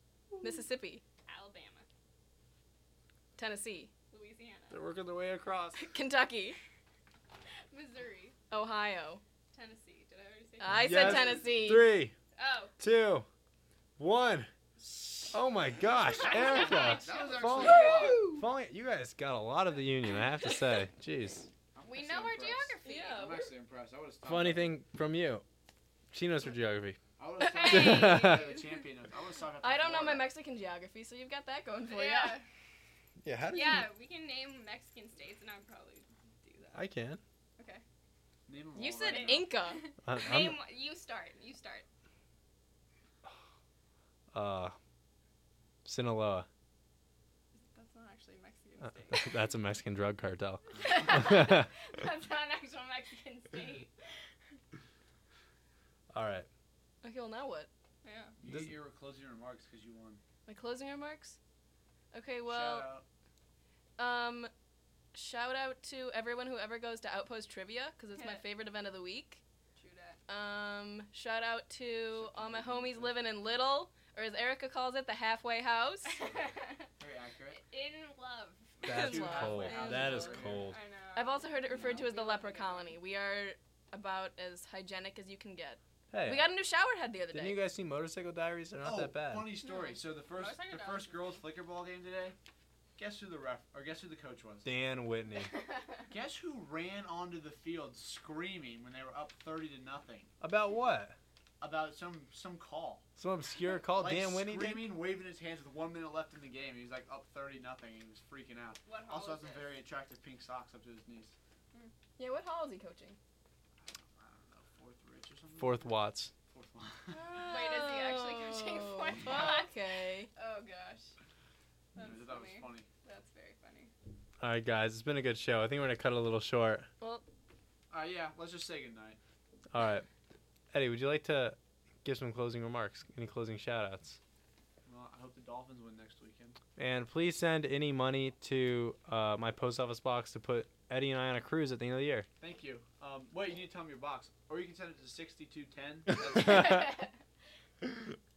Mississippi, Alabama, Tennessee, Louisiana, They're working their way across. Kentucky, Missouri, Ohio. Tennessee. Did I already say I Yes. said Tennessee. Three, Oh, two, one. Oh my gosh, Erica. That was Fall- actually a lot. Falling, you guys got a lot of the union, I have to say. Jeez. I'm we actually know our impressed. geography. Yeah. I'm actually impressed. I would have stopped. Funny at- thing from you. She knows her geography. I would have stopped. at Hey. the champion. of- I would have stopped. at the I don't know my Florida. Mexican geography, so you've got that going for yeah. you. Yeah, how Yeah, we can name Mexican states, and I'd probably do that. I can. Name 'em You all said right now. Inca. I'm, name. one- You start. You start. I'm uh, Sinaloa. That's not actually a Mexican Uh, state. that's a Mexican drug cartel. That's not an actual Mexican state. All right. Okay, well now what? Yeah. You This- get your closing remarks because you won. My closing remarks? Okay, Shout well, out. um, shout out to everyone who ever goes to Outpost Trivia because it's my Yeah. favorite event of the week. True that. Um, shout out to all my Something to homies do with it. living in Little, or as Erica calls it, the halfway house. Very accurate. In love. That's In love. cold. In Oh, That love. is cold. I know. I've also heard it referred No, to as the we leper love it. colony. We are about as hygienic as you can get. Hey, We got a new shower head the other didn't day. you guys see Motorcycle Diaries? They're not oh, that bad. funny story. So the first Motorcycle the Diaries first is girls good. flicker ball game today. Guess who the ref or guess who the coach was? Dan Whitney. Guess who ran onto the field screaming when they were up thirty to nothing About what? about some some call. Some obscure call. like Oh, Dan Whitney did? screaming, waving his hands with one minute left in the game. He was like up thirty nothing. He was freaking out. What hall is Also has some this? very attractive pink socks up to his knees. Yeah, what hall is he coaching? I don't know, fourth rich or something. Fourth Watts. Fourth one. Wait, is he actually coaching Oh, fourth watch? Okay. Oh gosh. I That's thought that was funny. funny. That's very funny. All right, guys, it's been a good show. I think we're gonna cut a little short. I Uh, yeah, let's just say goodnight. All right. Eddie, would you like to give some closing remarks? Any closing shout outs? Well, I hope the Dolphins win next weekend. And please send any money to uh, my post office box to put Eddie and I on a cruise at the end of the year. Thank you. Um, wait, you need to tell me your box, or you can send it to sixty-two ten.